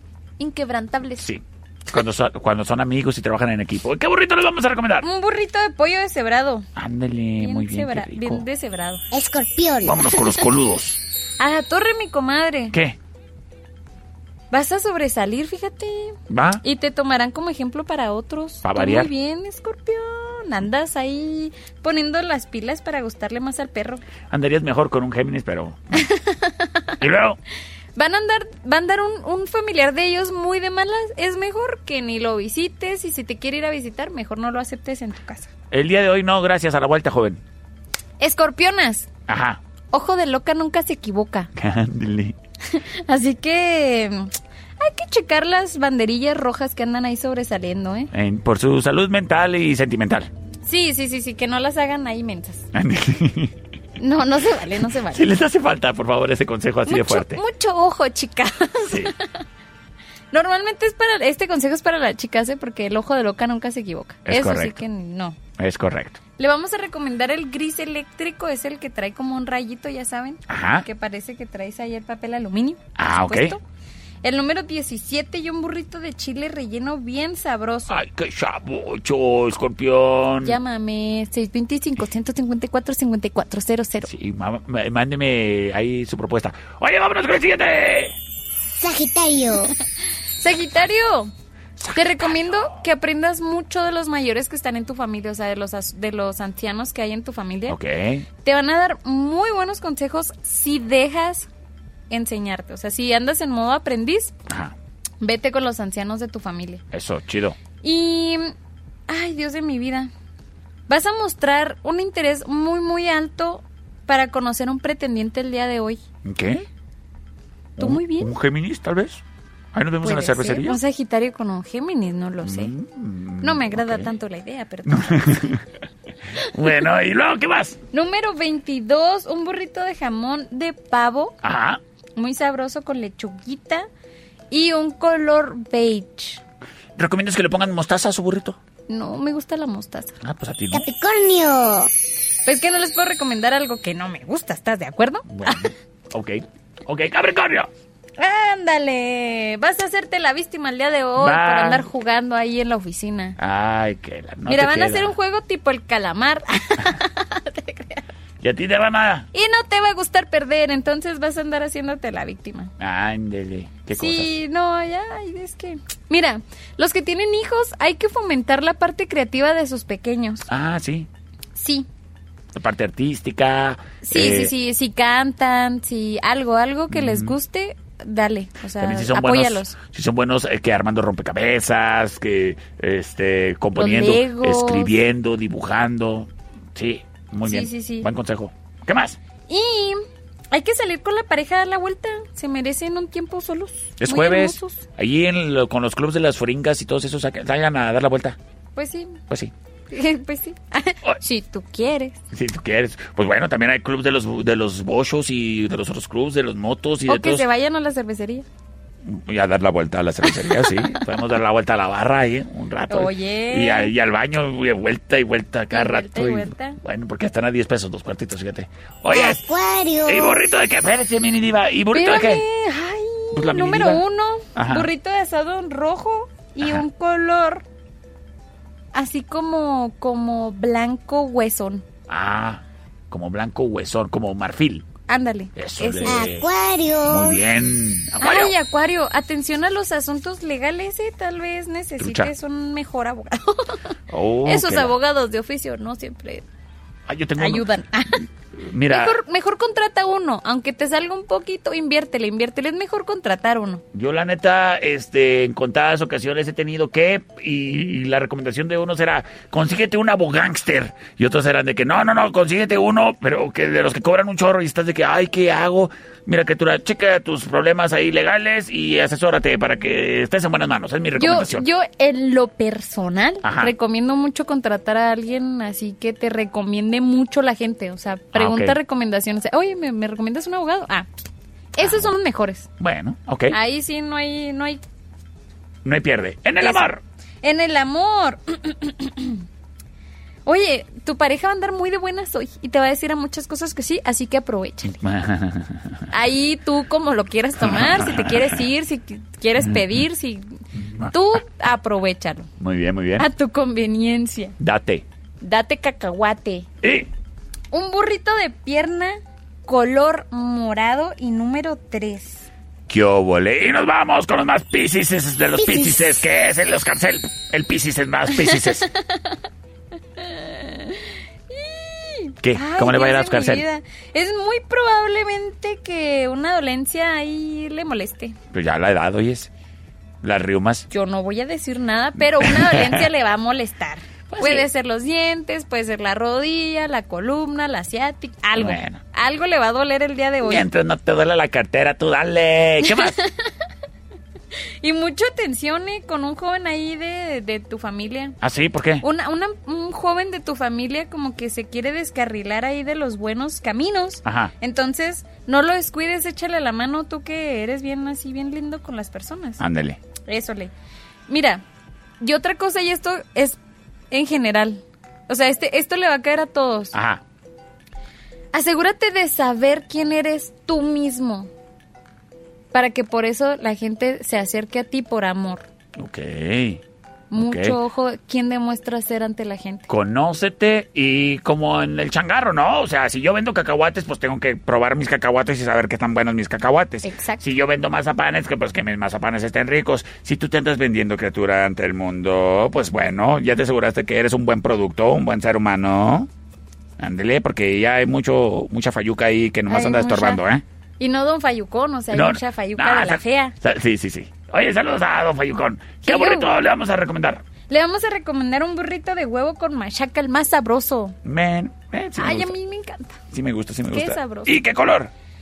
inquebrantables. sí. Cuando, so- cuando son amigos y trabajan en equipo. ¿Qué burrito les vamos a recomendar? Un burrito de pollo deshebrado. Ándale, Bien, muy bien, qué cebra- rico. bien deshebrado. Escorpión. Vámonos con los coludos. A la torre, mi comadre. ¿Qué? Vas a sobresalir, fíjate. ¿Va? Y te tomarán como ejemplo para otros. Pa' Tú variar. Muy bien, escorpión. Andas ahí poniendo las pilas para gustarle más al perro. Andarías mejor con un Géminis, pero... y luego... Van a andar, va a andar un, un familiar de ellos muy de malas. Es mejor que ni lo visites y si te quiere ir a visitar, mejor no lo aceptes en tu casa. El día de hoy no, gracias a la vuelta, joven. Escorpionas, Ajá. ojo de loca nunca se equivoca. Ándale. Así que mm, hay que checar las banderillas rojas que andan ahí sobresaliendo, ¿eh? En- por su salud mental y sentimental. Sí, sí, sí, sí, que no las hagan ahí mensas. Ándale. No, no se vale, no se vale. Si les hace falta, por favor, ese consejo así de mucho, fuerte. mucho ojo, chicas. Sí. Normalmente es para este consejo es para las chicas, ¿eh? porque el ojo de loca nunca se equivoca. Es Eso sí correcto. que no. Es correcto. Le vamos a recomendar el gris eléctrico, es el que trae como un rayito, ya saben, Ajá. que parece que traes ahí el papel aluminio. por Ah, ok. supuesto. El número 17 y un burrito de chile relleno bien sabroso. Ay, qué chabucho, escorpión. Llámame 625-154-5400. Sí, ma- ma- mándeme ahí su propuesta. Oye, vámonos con el siguiente. Sagitario. Sagitario, te recomiendo que aprendas mucho de los mayores que están en tu familia, o sea, de los, as- de los ancianos que hay en tu familia. Ok. Te van a dar muy buenos consejos si dejas enseñarte. O sea, si andas en modo aprendiz, Ajá. vete con los ancianos de tu familia. Eso, chido. Y... Ay, Dios de mi vida. Vas a mostrar un interés muy, muy alto para conocer un pretendiente el día de hoy. ¿Qué? Tú ¿Un- ¿Eh? muy bien. ¿Un Géminis, tal vez? Ahí nos vemos en la Puede ser, cervecería. Un Sagitario con un Géminis, no lo sé. Mm, No me agrada ok. tanto la idea, pero... Bueno, ¿y luego qué más? Número 22, un burrito de jamón de pavo, Ajá. muy sabroso con lechuguita y un color beige. ¿Recomiendas que le pongan mostaza a su burrito? No, me gusta la mostaza. Ah, pues a ti no. Capricornio. Pues que no les puedo recomendar algo que no me gusta, ¿estás de acuerdo? Bueno, ok. Ok, Capricornio. Ándale, vas a hacerte la víctima el día de hoy Va. por andar jugando ahí en la oficina. Ay, que la no Mira, te van queda. a hacer un juego tipo el calamar Y a ti te van a. y no te va a gustar perder, entonces vas a andar haciéndote la víctima. Ándele. Qué sí, no, ya, ay, es que... Mira, los que tienen hijos hay que fomentar la parte creativa de sus pequeños. cosas. Ah, sí. Sí, La parte artística. sí, eh, Mm. sí, sí, si cantan, si algo, algo que les guste, dale, o sea, También si son apóyalos. buenos, si son buenos eh, que armando rompecabezas, que este componiendo, Los legos. escribiendo, dibujando. Sí, muy Sí, bien. sí, sí. Buen consejo. ¿Qué más? Y hay que salir con la pareja a dar la vuelta, se merecen un tiempo solos. Es muy jueves. hermosos. Allí en lo- con los clubes de las foringas y todos esos saquen- salgan a dar la vuelta. Pues sí, Pues sí. pues sí, si tú quieres. Si tú quieres. Pues bueno, también hay clubes de los de los bochos y de los otros clubes, de los motos y O de que todos. se vayan a la cervecería. Y a dar la vuelta a la cervecería, sí. Podemos dar la vuelta a la barra ahí un rato. Oye. Y, a- y al baño, y vuelta y vuelta cada Y vuelta rato. y vuelta. Bueno, porque están a 10 pesos los cuartitos, fíjate. Oye, Acuario. ¿y borrito de qué? Espérate, mini diva. ¿Y burrito de Espérame, qué? ay, Pues la número minidiva. uno, Ajá. burrito de asado en rojo y Ajá. un color así como, como blanco huesón. Ah, como blanco huesón, como marfil. Ándale. Eso ese. le- Acuario. Muy bien. Ah, Acuario. Ay, Acuario, atención a los asuntos legales y tal vez necesites un mejor abogado. Oh, Esos que la- abogados de oficio no siempre Ah, yo tengo uno. ayudan. Mira, Mejor, mejor contrata uno, aunque te salga un poquito, inviértele, inviértele. Es mejor contratar uno. yo la neta, este, en contadas ocasiones he tenido que, y, y la recomendación de unos era, consíguete un abogángster. Y otros eran de que, no, no, no, consíguete uno, pero que de los que cobran un chorro y estás de que, ay, ¿qué hago? Mira, que tú la- checa tus problemas ahí legales y asesórate para que estés en buenas manos. Es mi Yo, recomendación. yo en lo personal Ajá. recomiendo mucho contratar a alguien así que te recomiende mucho la gente. O sea, pregunta Ah, ok. recomendaciones. Oye, ¿me, me recomiendas un abogado? Ah, esos son los mejores. Bueno, ok. Ahí sí no hay, no hay. No hay pierde. En el Eso. amor. En el amor. Oye, tu pareja va a andar muy de buenas hoy y te va a decir a muchas cosas que sí, así que aprovecha. Ahí tú como lo quieras tomar, si te quieres ir, si qui- quieres pedir, si tú aprovechalo muy bien, muy bien. a tu conveniencia. Date. Date cacahuate. Y Un burrito de pierna color morado y número 3. ¿Qué obole? Y nos vamos con los más piscis de los Piscis. piscis, que es el Oscar Cel. El piscis es más piscis. ¿Qué? ¿Cómo le va a ir a Oscar Cel? Es muy probablemente que una dolencia ahí le moleste. Pues ya la edad, oyes. Las riumas. Yo no voy a decir nada, pero una dolencia le va a molestar. Pues puede sí. ser los dientes, puede ser la rodilla, la columna, la ciática, algo. Bueno. Algo le va a doler el día de hoy. Mientras no te duele la cartera, tú dale. ¿Qué más? Y mucha atención eh, con un joven ahí de, de tu familia. ¿Ah, sí? ¿Por qué? Una, una- un joven de tu familia como que se quiere descarrilar ahí de los buenos caminos. Ajá. Entonces, no lo descuides, échale la mano tú que eres bien así, bien lindo con las personas. Ándale. Eso le. Mira, y otra cosa, y esto es en general. O sea, este, esto le va a caer a todos. Ajá. Asegúrate de saber quién eres tú mismo. Para que por eso la gente se acerque a ti por amor. Ok. Mucho Ok. ojo quién demuestra ser ante la gente. Conócete y como en el changarro, ¿no? O sea, si yo vendo cacahuates, pues tengo que probar mis cacahuates y saber que están buenos mis cacahuates. Exacto. Si yo vendo mazapanes, que pues que mis mazapanes estén ricos. Si tú te andas vendiendo criatura ante el mundo, pues bueno, ya te aseguraste que eres un buen producto, un buen ser humano. Ándele, porque ya hay mucho, mucha fayuca ahí que nomás Hay anda mucha- estorbando, ¿eh? Y no don Fayucón, o sea, hay No, mucha Fayuca no, de la sal- fea. sal- Sí, sí, sí. Oye, saludos a Don Fayucón. ¿Qué Sí, yo. burrito le vamos a recomendar? Le vamos a recomendar un burrito de huevo con machaca, el más sabroso. Men, men, sí me Ay, a gusta. mí me encanta. Sí me gusta, sí me Qué gusta. sabroso. ¿Y qué color?